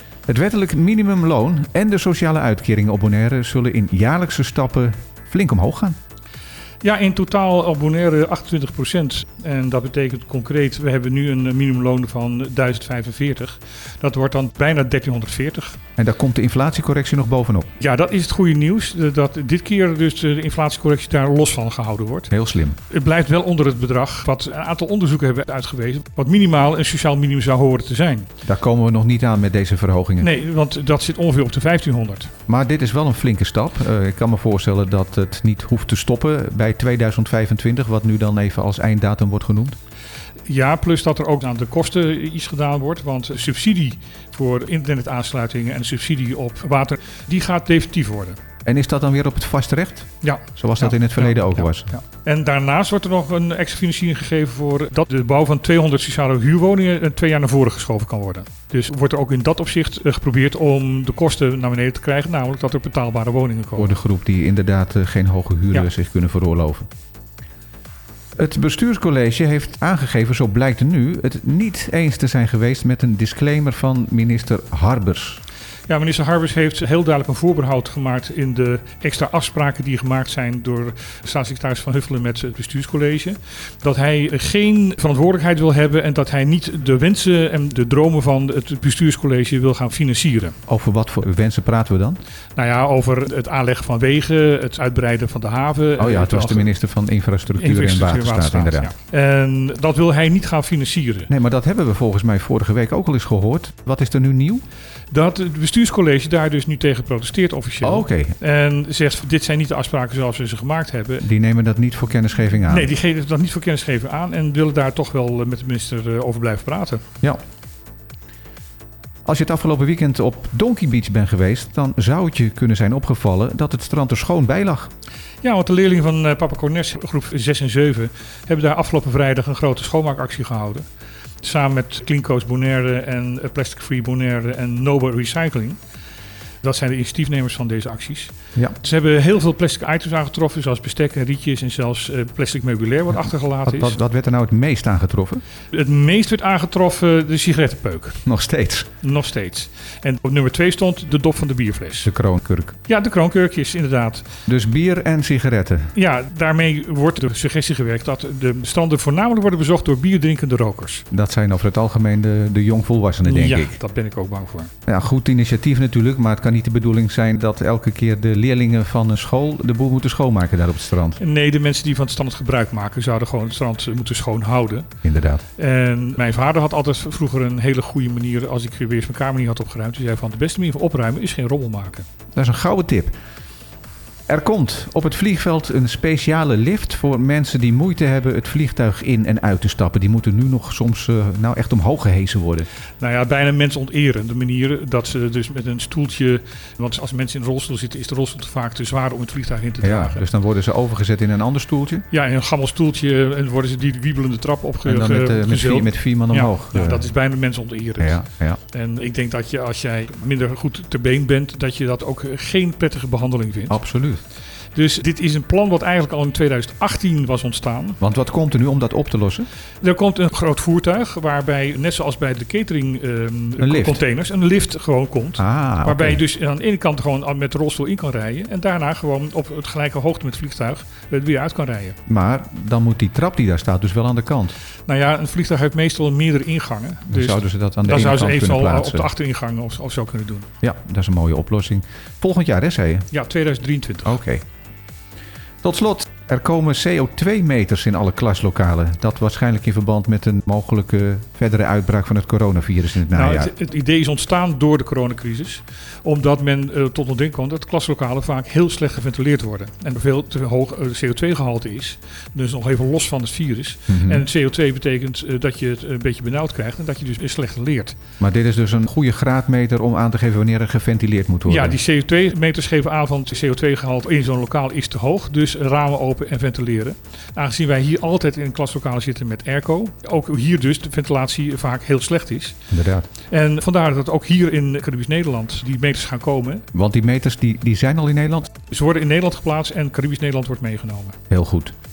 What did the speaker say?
Het wettelijk minimumloon en de sociale uitkeringen op Bonaire zullen in jaarlijkse stappen flink omhoog gaan. Ja, in totaal op Bonaire 28%. En dat betekent concreet, we hebben nu een minimumloon van 1045. Dat wordt dan bijna 1340. En daar komt de inflatiecorrectie nog bovenop. Ja, dat is het goede nieuws. eh, Dat dit keer dus de inflatiecorrectie daar los van gehouden wordt. Heel slim. Het blijft wel onder het bedrag wat een aantal onderzoeken hebben uitgewezen. Wat minimaal een sociaal minimum zou horen te zijn. Daar komen we nog niet aan met deze verhogingen. Nee, want dat zit ongeveer op de 1500. Maar dit is wel een flinke stap. Eh, ik kan me voorstellen dat het niet hoeft te stoppen bij 2025, wat nu dan even als einddatum wordt genoemd. Ja, plus dat er ook aan de kosten iets gedaan wordt. Want de subsidie voor internetaansluitingen en de subsidie op water, die gaat definitief worden. En is dat dan weer op het vast recht, Ja. zoals dat Ja, in het verleden ja, ook ja, was? ja. En daarnaast wordt er nog een extra financiering gegeven voor dat de bouw van 200 sociale huurwoningen eh, twee jaar naar voren geschoven kan worden. Dus wordt er ook in dat opzicht eh, geprobeerd om de kosten naar beneden te krijgen, namelijk dat er betaalbare woningen komen. Voor de groep die inderdaad eh, geen hoge huren Ja. zich kunnen veroorloven. Het bestuurscollege heeft aangegeven, zo blijkt nu, het niet eens te zijn geweest met een disclaimer van minister Harbers. Ja, minister Harbers heeft heel duidelijk een voorbehoud gemaakt in de extra afspraken die gemaakt zijn door staatssecretaris Van Huffelen met het bestuurscollege. Dat hij geen verantwoordelijkheid wil hebben en dat hij niet de wensen en de dromen van het bestuurscollege wil gaan financieren. Over wat voor wensen praten we dan? Nou ja, over het aanleggen van wegen, het uitbreiden van de haven. Oh ja, het was de minister van Infrastructuur, en Infrastructuur en Waterstaat, Waterstaat, inderdaad. ja. En dat wil hij niet gaan financieren. Nee, maar dat hebben we volgens mij vorige week ook al eens gehoord. Wat is er nu nieuw? Dat het bestuurscollege daar dus nu tegen protesteert officieel. Oh, Oké, En zegt, dit zijn niet de afspraken zoals we ze gemaakt hebben. die nemen dat niet voor kennisgeving aan. Nee, die geven dat niet voor kennisgeving aan en willen daar toch wel eh, met de minister eh, over blijven praten. Als je het afgelopen weekend op Donkey Beach bent geweest, dan zou het je kunnen zijn opgevallen dat het strand er schoon bij lag. Ja, want de leerlingen van eh, Papa Cornes, groep 6 en 7, hebben daar afgelopen vrijdag een grote schoonmaakactie gehouden. Samen met Clean Coast Bonaire en eh, Plastic Free Bonaire en Noble Recycling. Dat zijn de initiatiefnemers van deze acties. Ja. Ze hebben heel veel plastic items aangetroffen, zoals bestek en rietjes en zelfs eh, plastic meubilair wat Ja, achtergelaten Wat, wat, is. wat werd er nou het meest aangetroffen? Het meest werd aangetroffen de sigarettenpeuk, Nog steeds. nog steeds. En op nummer 2 stond de dop van de bierfles. De kroonkurk. Ja, de kroonkurkjes, inderdaad. Dus bier en sigaretten. Ja, daarmee wordt de suggestie gewerkt dat de stranden voornamelijk worden bezocht door bierdrinkende rokers. Dat zijn over het algemeen de, de jongvolwassenen, denk ja, ik. dat ben ik ook bang voor. Ja, goed initiatief natuurlijk, maar het kan niet de bedoeling zijn dat elke keer de leerlingen van een school de boel moeten schoonmaken daar op het strand. Nee, de mensen die van het strand gebruik maken zouden gewoon het strand eh, moeten schoonhouden. Inderdaad. En mijn vader had altijd vroeger een hele goede manier, als ik weer eens mijn kamer niet had opgeruimd, die zei van de beste manier van opruimen is geen rommel maken. Dat is een gouden tip. Er komt op het vliegveld een speciale lift voor mensen die moeite hebben het vliegtuig in en uit te stappen. Die moeten nu nog soms eh, nou echt omhoog gehezen worden. Nou ja, bijna mensonterende manier dat ze dus met een stoeltje, want als mensen in een rolstoel zitten is de rolstoel te vaak te zwaar om het vliegtuig in te Ja, dragen. dus dan worden ze overgezet in een ander stoeltje. Ja, in een gammel stoeltje eh, en worden ze die wiebelende trap En dan met, eh, met, vier, opgezet. met vier man Ja, omhoog. ja, Eh, dat is bijna mensonterend. ja, ja. En ik denk dat je als jij minder goed ter been bent, dat je dat ook geen prettige behandeling Oh. vindt. Absoluut. Dus dit is een plan wat eigenlijk al in 2018 was ontstaan. Want wat komt er nu om dat op te lossen? Er komt een groot voertuig waarbij, net zoals bij de catering ehm, lift. containers, een lift gewoon komt. Ah, oké. Waarbij je dus aan de ene kant gewoon met de rolstoel in kan rijden. En daarna gewoon op het gelijke hoogte met het vliegtuig eh, weer uit kan rijden. Maar dan moet die trap die daar staat dus wel aan de kant. Nou ja, een vliegtuig heeft meestal meerdere ingangen. Dan Dus zouden ze dat aan de dan ene zouden ze kant kunnen eventueel op plaatsen. de achteringang of, of zo kunnen doen. Ja, dat is een mooie oplossing. Volgend jaar, hè, zei je? Ja, 2023. Oké. Tot slot, er komen CO2-meters in alle klaslokalen. Dat waarschijnlijk in verband met een mogelijke verdere uitbraak van het coronavirus in het Nou, najaar. het, het idee is ontstaan door de coronacrisis. Omdat men eh, tot ontdekking kwam dat klaslokalen vaak heel slecht geventileerd worden. En er veel te hoog eh, CO2-gehalte is. Dus nog even los van het virus. Mhm. En CO2 betekent eh, dat je het een beetje benauwd krijgt en dat je dus weer slechter leert. Maar dit is dus een goede graadmeter om aan te geven wanneer er geventileerd moet worden. Ja, die CO2-meters geven aan van het CO2-gehalte in zo'n lokaal is te hoog. Dus ramen open slopen en ventileren. Aangezien wij hier altijd in klaslokalen zitten met airco, ook hier dus de ventilatie vaak heel slecht is. Inderdaad. En vandaar dat ook hier in Caribisch Nederland die meters gaan komen. Want die meters die, die zijn al in Nederland. Ze worden in Nederland geplaatst en Caribisch Nederland wordt meegenomen. Heel goed.